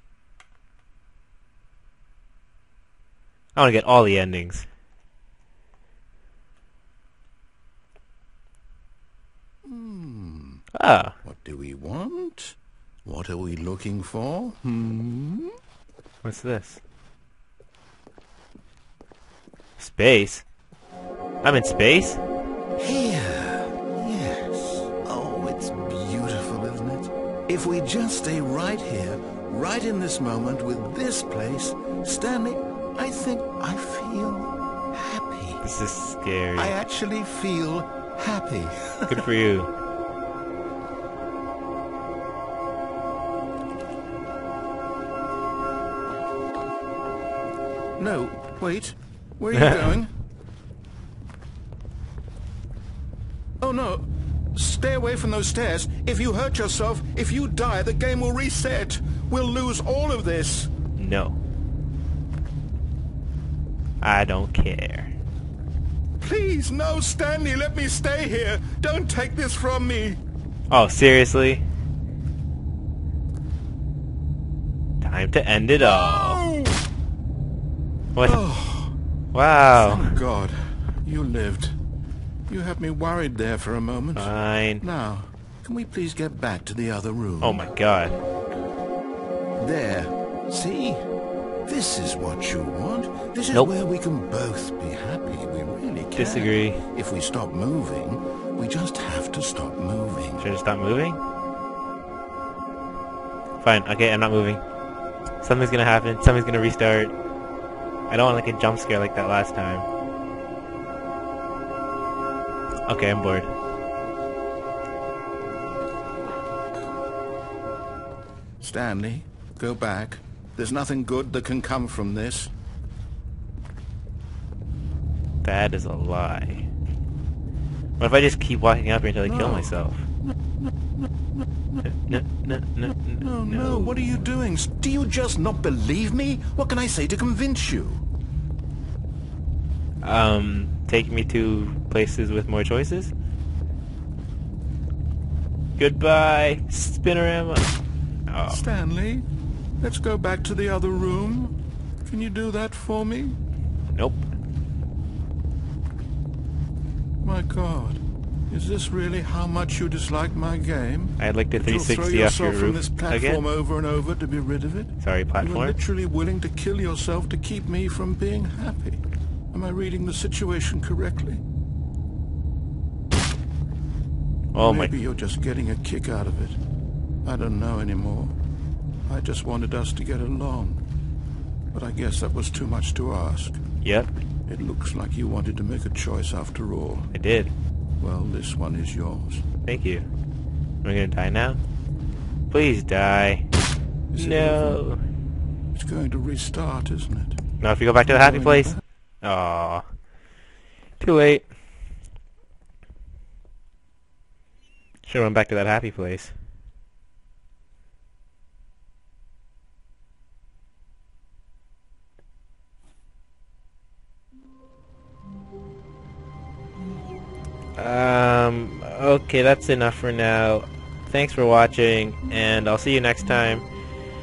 I want to get all the endings. Ah, What do we want? What are we looking for? Hmm? what's this? Space? I'm in space? Here. Yes. Oh, it's beautiful, isn't it? If we just stay right here, right in this moment with this place, Stanley, I think I feel happy. This is scary. I actually feel happy. Good for you. no, wait. Where are you going? Oh no. Stay away from those stairs. If you hurt yourself, if you die, the game will reset. We'll lose all of this. No. I don't care. Please, no, Stanley, let me stay here. Don't take this from me. Oh, seriously? Time to end it all. What? Oh, Wow. thank God. You lived. You had me worried there for a moment. Fine. now, can we please get back to the other room? Oh my god. There. See? This is what you want. This is Nope. where we can both be happy. We really can. Disagree. If we stop moving, we just have to stop moving. Should I stop moving? Fine, okay, I'm not moving. Something's gonna happen, something's gonna restart. I don't want like a jump scare like that last time. Okay, I'm bored. Stanley, go back. There's nothing good that can come from this. That is a lie. What if I just keep walking up here until I kill No. myself? No, no, no, No, no, what are you doing? Do you just not believe me? What can I say to convince you? Um, take me to places with more choices? Goodbye, Spinorama. Oh, Stanley, let's go back to the other room. Can you do that for me? nope. My God, is this really how much you dislike my game? I'd like to That you'll throw 360 off your from this platform again. over and over to be rid of it? Sorry, platform. literally willing to kill yourself to keep me from being happy. Am I reading the situation correctly? Oh my, Maybe you're just getting a kick out of it. I don't know anymore. I just wanted us to get along. But I guess that was too much to ask. yep, It looks like you wanted to make a choice after all. I did. Well, this one is yours. Thank you. Am I gonna die now? Please die. Is it? No. It's going to restart, isn't it? No, if you go back to the happy place. Aw. Too late. Should've went back to that happy place. Um, okay, that's enough for now. Thanks for watching, and I'll see you next time.